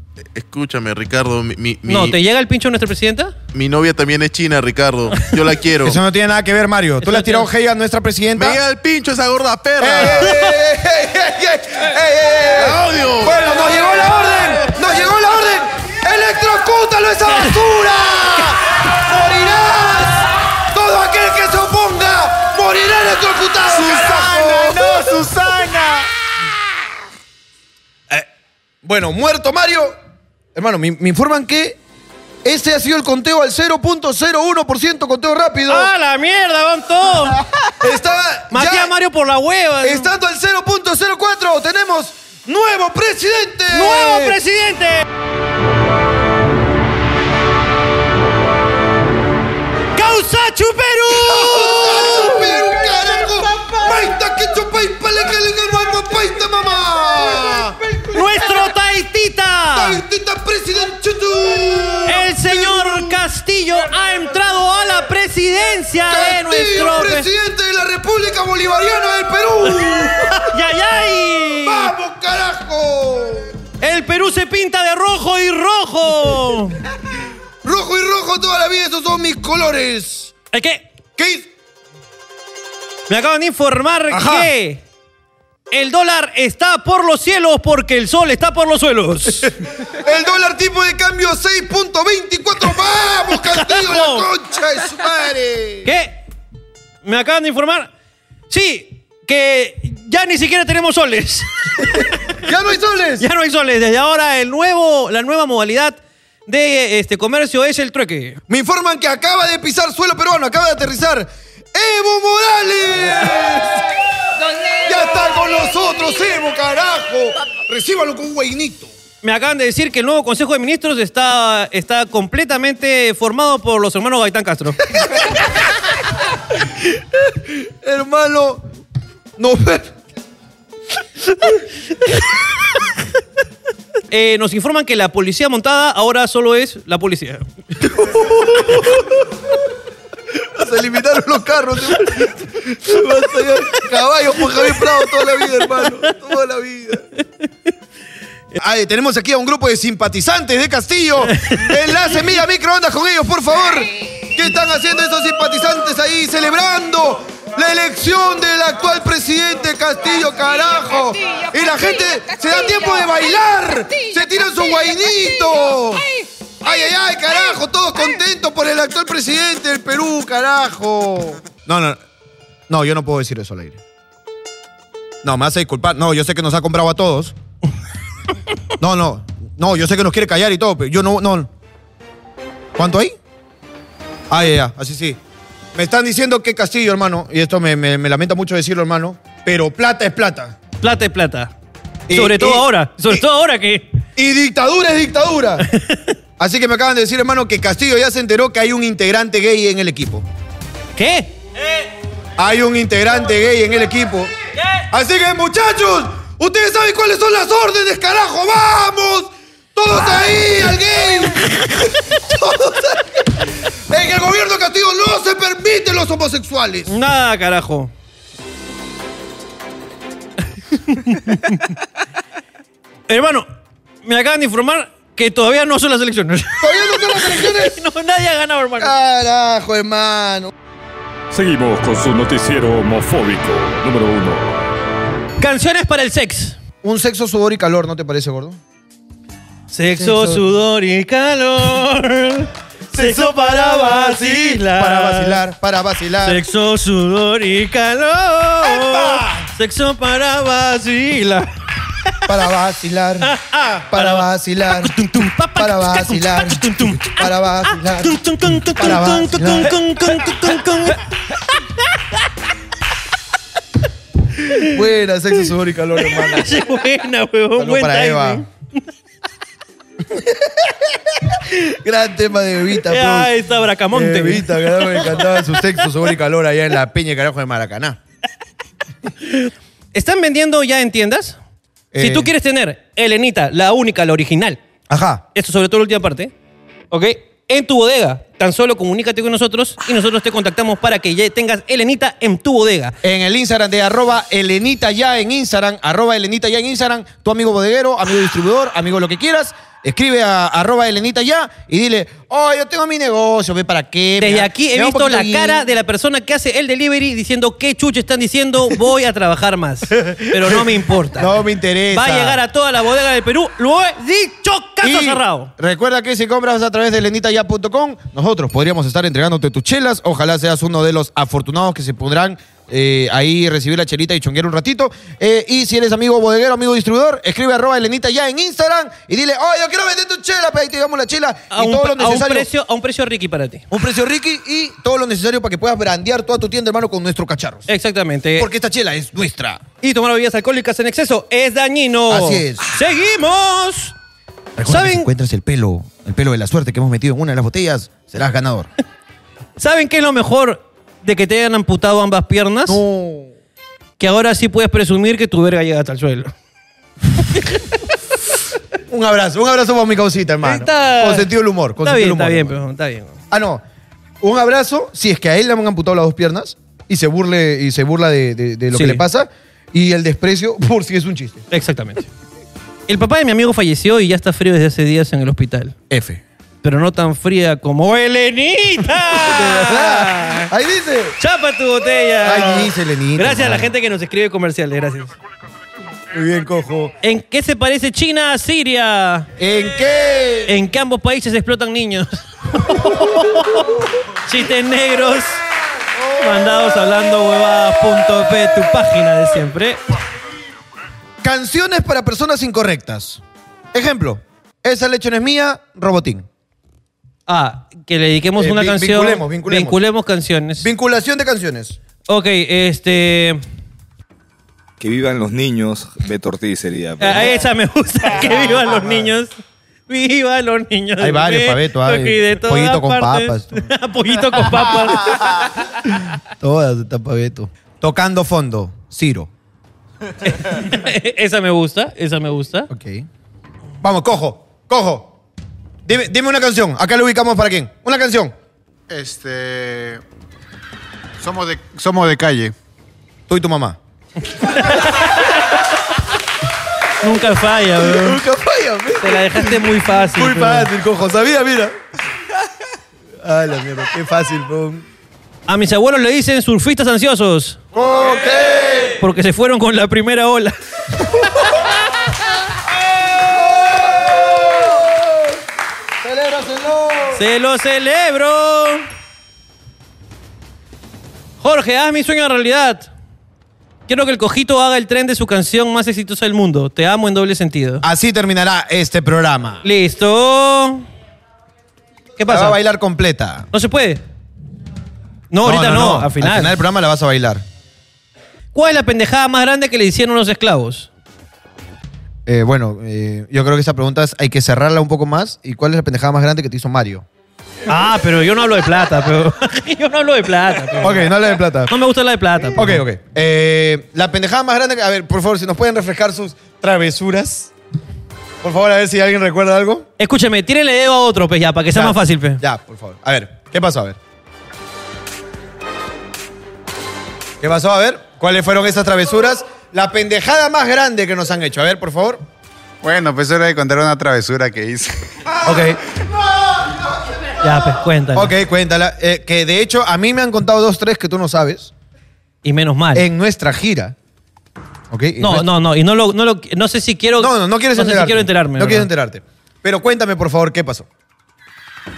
eh, escúchame, Ricardo. Mi, mi- mi- No, ¿te llega el pincho nuestra presidenta? mi novia también es china, Ricardo. Yo la quiero. Eso no tiene nada que ver, Mario. Tú Eso le has no tiene- tirado hate a nuestra presidenta. ¡Me llega el pincho esa gorda perra! ¡Ey, ey, ey, ey, ey, ey, ey, ey! ¡La odio! Bueno, nos llegó la orden. Nos llegó la orden. Electrocútalo esa basura. Morirás. Todo aquel que se oponga morirá electrocutado. carajo! ¡No, Susana! Bueno, muerto Mario. Hermano, me, me informan que este ha sido el conteo al 0.01%, conteo rápido. ¡Ah, la mierda! ¡Van todos! Estaba Maté ya a Mario por la hueva. estando al 0.04, tenemos nuevo presidente. ¡Eh! ¡Nuevo presidente! ¡Causa Chuperú! Pero, carajo, paita, que chupa y pale, que le ganó algo a paita, mamá. ¡Nuestro Taitita! Paita, presidente. El señor Castillo ha entrado a la presidencia de nuestro pe- presidente de la República Bolivariana del Perú! ¡Yayay! ¡Vamos, carajo! El Perú se pinta de rojo y rojo. Rojo y rojo toda la vida, esos son mis colores. ¿El qué? ¿Qué hice? Me acaban de informar Ajá. que el dólar está por los cielos porque el sol está por los suelos. El dólar tipo de cambio 6.24. ¡Vamos, Castillo, Carajo. la concha de su madre! ¿Qué? Me acaban de informar. Sí, que ya ni siquiera tenemos soles. ¡Ya no hay soles! ya no hay soles. Desde ahora el nuevo, la nueva modalidad de este comercio es el trueque. Me informan que acaba de pisar suelo peruano, acaba de aterrizar. ¡Evo Morales! ¡Ya está con nosotros, Evo, carajo! Recíbalo con un guainito. Me acaban de decir que el nuevo Consejo de Ministros está, está completamente formado por los hermanos Gaitán Castro. Hermano, no Eh, nos informan que la policía montada ahora solo es la policía. se limitaron los carros. Vas a ir caballo por Javier Prado toda la vida, hermano. Toda la vida. Ay, tenemos aquí a un grupo de simpatizantes de Castillo. Enlace mía microondas con ellos, por favor. ¿Qué están haciendo esos simpatizantes ahí celebrando la elección del actual presidente Castillo, carajo? Y la gente se da tiempo de bailar. Se tiran su guainito. Ay, ay, ay, carajo, todos contentos por el actual presidente del Perú, carajo. No, no, no, yo no puedo decir eso al aire. No, me hace disculpar. No, yo sé que nos ha comprado a todos. No, no, no, yo sé que nos quiere callar y todo, pero yo no, no. ¿Cuánto hay? Ah, ya, ya, así sí. Me están diciendo que Castillo, hermano, y esto me, me- me lamenta mucho decirlo, hermano, pero plata es plata. Plata es plata. Y- sobre todo y- ahora. Sobre y- todo ahora que. Y dictadura es dictadura. Así que me acaban de decir, hermano, que Castillo ya se enteró que hay un integrante gay en el equipo. ¿Qué? Hay un integrante gay en el equipo. Así que, muchachos, ustedes saben cuáles son las órdenes, carajo. ¡Vamos! ¡Todos ahí, al gay! ¡Todos ahí! En el gobierno de Castillo no se permiten los homosexuales. Nada, carajo. Hermano, me acaban de informar que todavía no son las elecciones. ¿Todavía no son las elecciones? no, nadie ha ganado, hermano. Carajo, hermano. Seguimos con su noticiero homofóbico número uno. Canciones para el sex. Un sexo, sudor y calor, ¿no te parece, gordo? Sexo, sudor y calor. Sexo para vacilar. Para vacilar, para vacilar. Sexo, sudor y calor. Sexo para vacilar. Para vacilar. ah. Para vacilar. Para vacilar. Para Ah, vacilar. Para Buena, sexo, sudor y calor, hermano. Sí, Buena, weón. Saludos Buen para Eva. timing. Gran tema de Evita, Ah, bro. está Eh, Bracamonte. eh, Evita, carajo, me encantaba su sexo, sudor y calor allá en la peña, carajo, de Maracaná. ¿Están vendiendo ya en tiendas? Eh. Si tú quieres tener Elenita, la única, la original, Ajá. esto sobre todo la última parte, ¿ok? En tu bodega, tan solo comunícate con nosotros y nosotros te contactamos para que ya tengas Elenita en tu bodega. En el Instagram de arroba Elenita ya en Instagram, arroba Elenita ya en Instagram, tu amigo bodeguero, amigo distribuidor, amigo lo que quieras, escribe a arroba Elenita ya y dile, oh, yo tengo mi negocio, ve para qué. me Desde da- aquí me he da un visto la poquito cara bien". de la persona que hace el delivery diciendo qué chucho están diciendo, voy a trabajar más. Pero no me importa. No me interesa. Va a llegar a toda la bodega de Perú. Lo he dicho, caso Y cerrado. Recuerda que si compras a través de lenitaya.com, nosotros podríamos estar entregándote tus chelas. Ojalá seas uno de los afortunados que se podrán eh, ahí recibir la chelita y chonguear un ratito. Eh, y si eres amigo bodeguero, amigo distribuidor, escribe arroba Elenita ya en Instagram y dile, oh, yo quiero vender tu chela, pero ahí te damos la chela A y un, todo lo a un necesario. precio, a un precio Ricky para ti. Un precio Ricky y todo lo necesario para que puedas brandear toda tu tienda, hermano, con nuestros cacharros. Eh, Exactamente. Porque esta chela es nuestra. y tomar bebidas alcohólicas en exceso es dañino. Así es. Seguimos. Recuerda que si ¿Saben, encuentras el pelo, el pelo de la suerte que hemos metido en una de las botellas, serás ganador. ¿Saben qué es lo mejor de que te hayan amputado ambas piernas? No. Que ahora sí puedes presumir que tu verga llega hasta el suelo. Un abrazo, un abrazo para mi causita, hermano. Está- Con sentido del humor. Con está bien, sentido del está humor, bien, hermano. pero está bien. Ah, no. un abrazo, si es que a él le han amputado las dos piernas y se, burle, y se burla de, de- de lo Sí. que le pasa, y el desprecio por si es un chiste. Exactamente. El papá de mi amigo falleció y ya está frío desde hace días en el hospital. F. Pero no tan fría como Elenita. Ah, Ahí dice. Chapa tu botella. Ahí dice, Lenita. Gracias a la mano. gente que nos escribe comerciales, gracias. Muy bien, cojo. ¿En qué se parece China a Siria? ¿En qué? En que ambos países explotan niños. Chistes negros. Mandados hablando huevadas.p, tu página de siempre. Canciones para personas incorrectas. Ejemplo, esa leche no es mía, Robotín. Ah, que le dediquemos Eh, una vi- canción. vinculemos, vinculemos. canciones. Vinculación de canciones. ok, este. Que vivan los niños, Beto Ortiz sería. pues. A esa me gusta, que vivan los niños. ¡Viva los niños! Ah, Hay varios, Pabeto, hay Ok, de todas pollito con partes. pollito con papas. Todas de tapabeto. Tocando fondo, Ciro. esa me gusta, esa me gusta. Ok. Vamos, cojo, cojo. Dime, dime una canción. Acá lo ubicamos para quién. Una canción. Este. Somos de, somos de calle. Tú y tu mamá. Nunca falla, bro. Nunca falla, Te la dejaste muy fácil. Muy bro. fácil, cojo. Sabía, mira. Ay, la mierda, qué fácil, bro. A mis abuelos le dicen surfistas ansiosos. Ok. Porque se fueron con la primera ola. ¡Celébraselo! ¡Se lo celebro! Jorge, haz mi sueño en realidad. Quiero que el cojito haga el tren de su canción más exitosa del mundo. Te amo en doble sentido. Así terminará este programa. Listo. ¿Qué La va a pasa? bailar completa. ¿No se puede? No, ahorita no, al final. Al final del programa la vas a bailar. ¿Cuál es la pendejada más grande que le hicieron unos esclavos? Eh, bueno, eh, yo creo que esa pregunta es- hay que cerrarla un poco más. ¿Y cuál es la pendejada más grande que te hizo Mario? Ah, pero yo no hablo de plata, pero. yo no hablo de plata. pero- Ok, no la de plata. No me gusta la de plata. pero- Ok, ok. Eh, la pendejada más grande. que- A ver, por favor, si nos pueden refrescar sus travesuras. Por favor, a ver si alguien recuerda algo. Escúchame, tírenle dedo a otro, pues ya, para que sea Ya. más fácil, pues. Ya, por favor. A ver, ¿qué pasó? A ver. ¿Qué pasó? A ver, ¿cuáles fueron esas travesuras? La pendejada más grande que nos han hecho. A ver, por favor. Bueno, pues era de contar una travesura que hice. Ok. Ya, pues, cuéntale. Ok, cuéntala. Eh, que de hecho, a mí me han contado dos, tres que tú no sabes. Y menos mal. En nuestra gira. Ok. en No, nuestra- no, no. Y no lo, no lo- no sé si quiero. No, no, no quieres no sé enterarte. si quiero enterarme. No quieres ¿verdad? enterarte. Pero cuéntame, por favor, qué pasó.